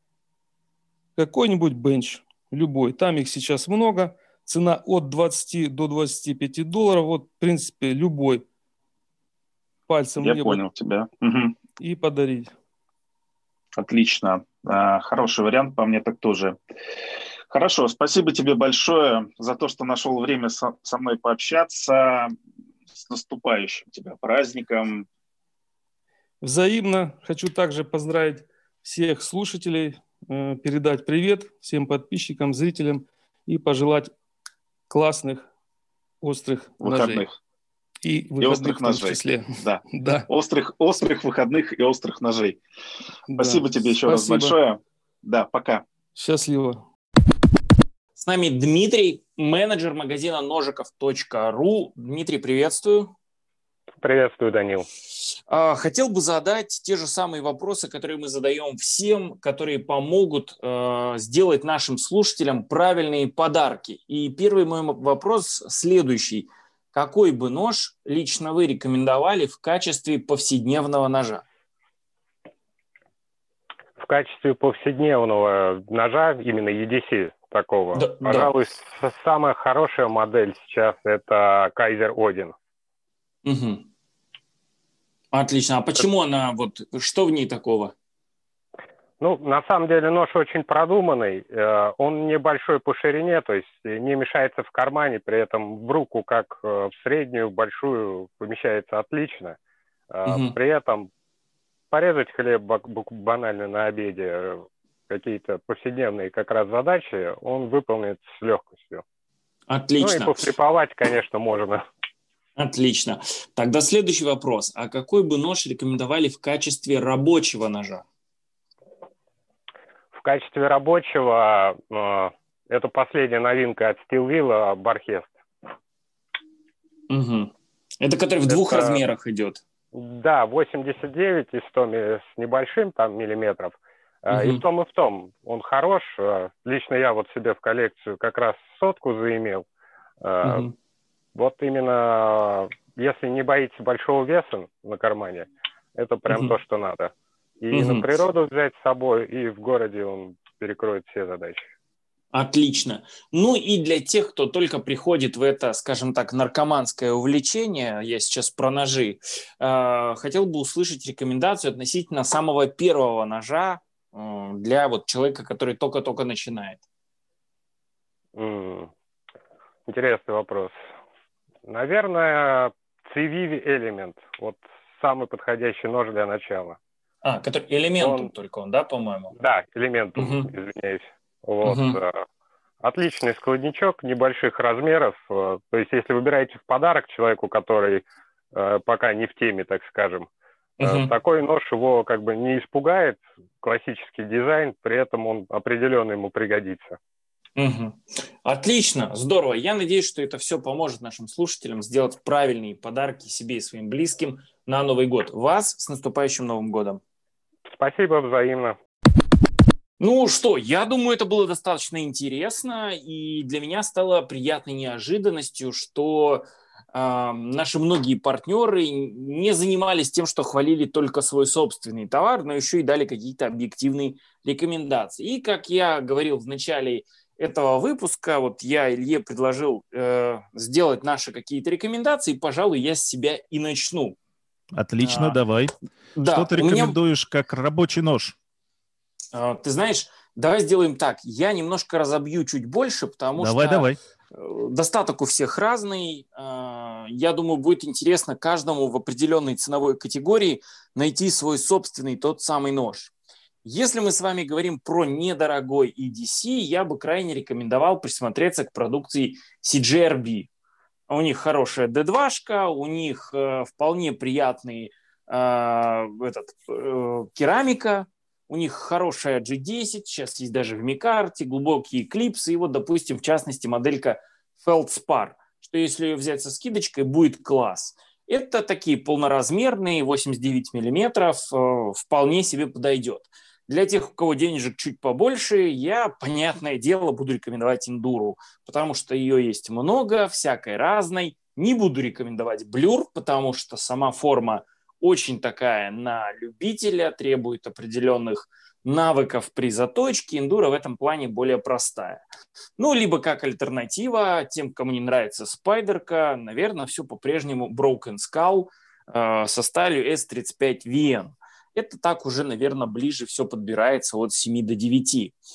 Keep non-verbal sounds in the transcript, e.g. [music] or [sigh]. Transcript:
какой-нибудь бенч, любой. Там их сейчас много. Цена от 20 до 25 долларов. Вот, в принципе, любой пальцем Я понял тебя. Угу. И подарить. Отлично. А, хороший вариант, по мне так тоже. Хорошо, спасибо тебе большое за то, что нашел время со, со мной пообщаться. С наступающим тебя праздником. Взаимно хочу также поздравить всех слушателей, э, передать привет всем подписчикам, зрителям и пожелать классных острых выходных. ножей. И, и острых ножей. числе. Да. [laughs] да. Острых, острых выходных и острых ножей. Да. Спасибо тебе еще Спасибо. раз большое. Да, пока. Счастливо. С нами Дмитрий, менеджер магазина ножиков.ру. Дмитрий, приветствую. Приветствую, Данил. А, хотел бы задать те же самые вопросы, которые мы задаем всем, которые помогут э, сделать нашим слушателям правильные подарки. И первый мой вопрос следующий. Какой бы нож лично вы рекомендовали в качестве повседневного ножа? В качестве повседневного ножа, именно EDC такого, да, пожалуй, да. самая хорошая модель сейчас это Kaiser Odin. Угу. Отлично. А почему она, вот, что в ней такого? Ну, на самом деле нож очень продуманный. Э, он небольшой по ширине, то есть не мешается в кармане, при этом в руку, как э, в среднюю, большую, помещается отлично. Угу. При этом порезать хлеб банально на обеде, какие-то повседневные как раз задачи, он выполнит с легкостью. Отлично. Ну и пофлиповать, конечно, можно. Отлично. Тогда следующий вопрос. А какой бы нож рекомендовали в качестве рабочего ножа? В качестве рабочего э, это последняя новинка от Steelville Barhest. Угу. Это который в это, двух размерах идет? Да, 89 и 100 с небольшим там миллиметров. Угу. И в том, и в том. Он хорош. Э, лично я вот себе в коллекцию как раз сотку заимел. Угу вот именно, если не боитесь большого веса на кармане, это прям угу. то, что надо. И угу. на природу взять с собой, и в городе он перекроет все задачи. Отлично. Ну и для тех, кто только приходит в это, скажем так, наркоманское увлечение, я сейчас про ножи, э, хотел бы услышать рекомендацию относительно самого первого ножа э, для вот человека, который только-только начинает. Mm. Интересный вопрос. Наверное, Civivi Element. Вот самый подходящий нож для начала. А, который элементум он... только он, да, по-моему? Да, элементум, угу. извиняюсь. Вот. Угу. Отличный складничок небольших размеров. Э, то есть, если выбираете в подарок человеку, который э, пока не в теме, так скажем, угу. такой нож его как бы не испугает. Классический дизайн, при этом он определенно ему пригодится. Угу. Отлично, здорово. Я надеюсь, что это все поможет нашим слушателям сделать правильные подарки себе и своим близким на Новый год. Вас с наступающим Новым годом. Спасибо взаимно. Ну что, я думаю, это было достаточно интересно, и для меня стало приятной неожиданностью, что э, наши многие партнеры не занимались тем, что хвалили только свой собственный товар, но еще и дали какие-то объективные рекомендации. И, как я говорил в начале этого выпуска вот я Илье предложил э, сделать наши какие-то рекомендации. Пожалуй, я с себя и начну. Отлично, а, давай. Да, Что ты рекомендуешь меня... как рабочий нож? А, ты знаешь, давай сделаем так. Я немножко разобью чуть больше, потому давай, что давай. Э, достаток у всех разный. А, я думаю, будет интересно каждому в определенной ценовой категории найти свой собственный тот самый нож. Если мы с вами говорим про недорогой EDC, я бы крайне рекомендовал присмотреться к продукции CGRB. У них хорошая D2, у них э, вполне приятный э, этот, э, керамика, у них хорошая G10, сейчас есть даже в Микарте, глубокие клипсы, и вот, допустим, в частности, моделька Feldspar, что если ее взять со скидочкой, будет класс. Это такие полноразмерные, 89 миллиметров, вполне себе подойдет. Для тех, у кого денежек чуть побольше, я, понятное дело, буду рекомендовать Индуру, потому что ее есть много, всякой разной. Не буду рекомендовать Блюр, потому что сама форма очень такая на любителя, требует определенных навыков при заточке. Индура в этом плане более простая. Ну, либо как альтернатива тем, кому не нравится спайдерка, наверное, все по-прежнему Broken Skull э, со сталью S35VN это так уже, наверное, ближе все подбирается от 7 до 9.